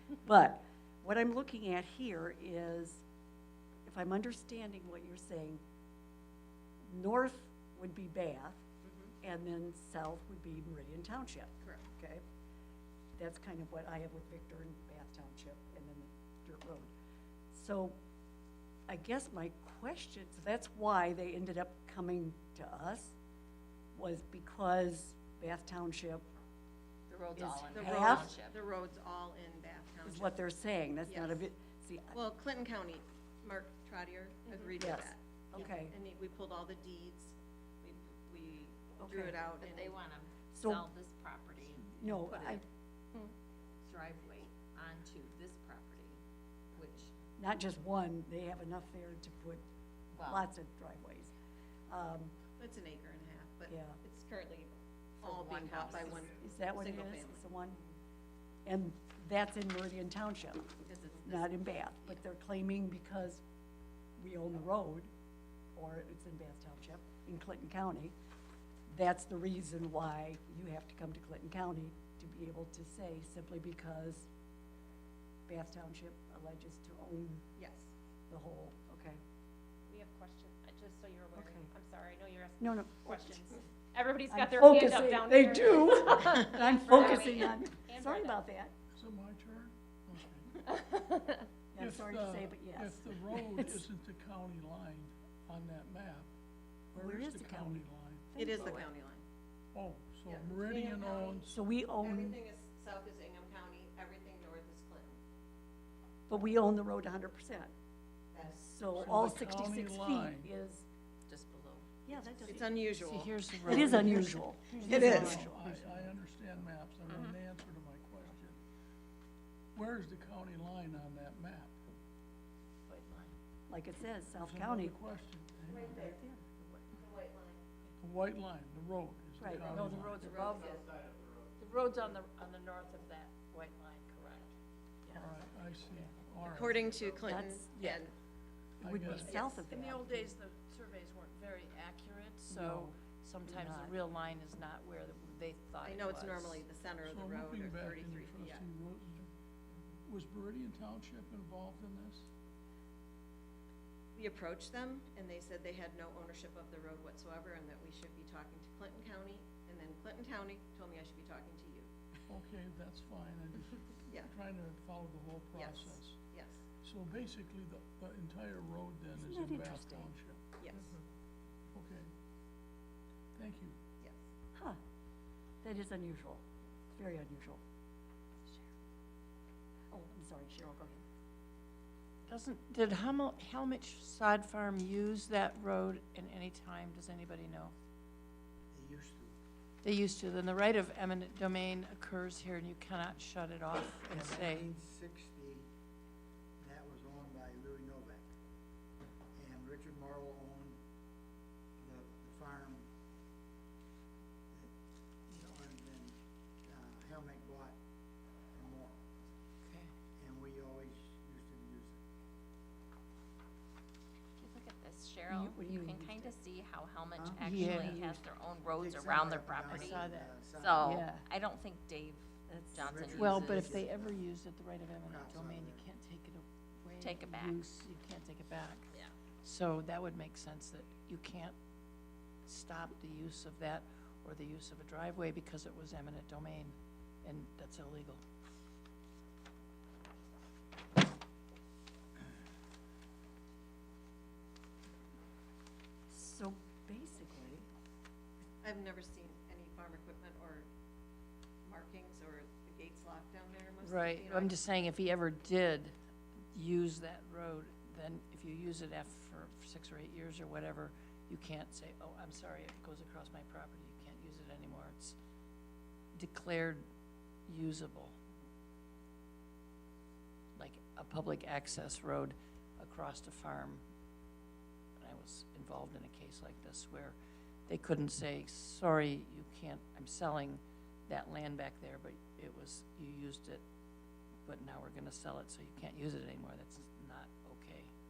But what I'm looking at here is, if I'm understanding what you're saying, north would be Bath, and then south would be Meridian Township. Correct. Okay? That's kind of what I have with Victor and Bath Township, and then the dirt road. So I guess my question, so that's why they ended up coming to us, was because Bath Township The road's Is all in The Bath road- roads, Township. the roads all in Bath is what Township. they're saying, that's not a Yes. bit, see, I- Well, Clinton County, Mark Trotter agreed with Yes, that. okay. And we pulled all the deeds, we, we drew Okay. it out But and. they wanna So- sell this property, no, put I, it- driveway onto this property, which, not just one, they have enough there to put Wow. lots of driveways. Um, It's an acre and a half, but Yeah. it's currently For all being one bought by house. one, Is that what it single is? family. It's the one? And that's in Meridian Township, Because it's this- not in Bath, but they're claiming because we own the road, or it's in Bath Township, in Clinton County, that's the reason why you have to come to Clinton County to be able to say, simply because Bath Township alleges to own yes. the whole, okay? We have questions, uh, just so you're aware. Okay. I'm sorry, I know you're asking No, no. questions. Everybody's I'm got their hand up focusing- down They here. do. I'm focusing on, And sorry Brenda. about that. Is it my turn? Okay. I'm If sorry to the- say, but yes. If the road isn't the county line on that map, where is the county line? It is the county line. Oh, so Yeah. Meridian Yeah. owns, So we own, Everything is, south is Ingham County, everything north is Clinton. but we own the road hundred percent. That's- So So all the county sixty-six feet line- is, just below. yeah, that It's doesn't, unusual. See, here's the road. it is unusual. It I, is. I understand maps, I Uh-huh. mean, the answer to my question. Where is the county line on that map? Like it says, South Mm-hmm. That's County, Another question. there. white line. The white line, the road is the Right. oh, county line. No, the road's above it. The road's on the, on the north of that white line, correct? All right, I see, all right. According to Clinton, yeah. and I it would be guess- south of In the that. old days, the surveys weren't very accurate, so sometimes not. the real line is not where the- they thought I it was. know it's normally the center of So the road or looking back into thirty-three feet, yeah. trustee Rosenberg, was Meridian Township involved in this? We approached them and they said they had no ownership of the road whatsoever and that we should be talking to Clinton County. And then Clinton County told me I should be talking to you. Okay, that's fine, I'm just Yeah. trying to follow the whole Yes, process. yes, So basically, the, the entire road then is Isn't that in Bath interesting? Township, yes, Mm-hmm. okay. Thank you. yes. Huh, that is unusual, very unusual. Oh, I'm sorry, Cheryl, go ahead. Doesn't, did Helmut, Helmut Sod Farm use that road in any time, does anybody know? They used to. They used to, then the right of eminent domain occurs here and you cannot shut it off and say, In nineteen sixty, that was owned by Louis Novak. And Richard Morrow owned the, the farm that, you know, and then, uh, Helmick bought from Morrow, okay. and we always used to use it. If you look at this, Cheryl, what do you you can mean? kinda see how Helmut Huh? actually Yeah. has their own roads Takes around that their up and property. down the, I saw that. uh, So, side. Yeah. I don't think Dave That's- Johnson uses. Well, but if they ever used it, the right of eminent Crops on domain, you there. can't take it away. Take it back. use- You can't take it back. Yeah. So that would make sense that you can't stop the use of that or the use of a driveway because it was eminent domain, and that's illegal. So basically, I've never seen any farm equipment or markings or the gates locked down there most of the, Right, you know, I- I'm just saying if he ever did use that road, then if you use it after for six or eight years or whatever, you can't say, oh, I'm sorry, it goes across my property, you can't use it anymore, it's declared usable. Like a public access road across a farm. And I was involved in a case like this where they couldn't say, sorry, you can't, I'm selling that land back there, but it was, you used it, but now we're gonna sell it, so you can't use it anymore, that's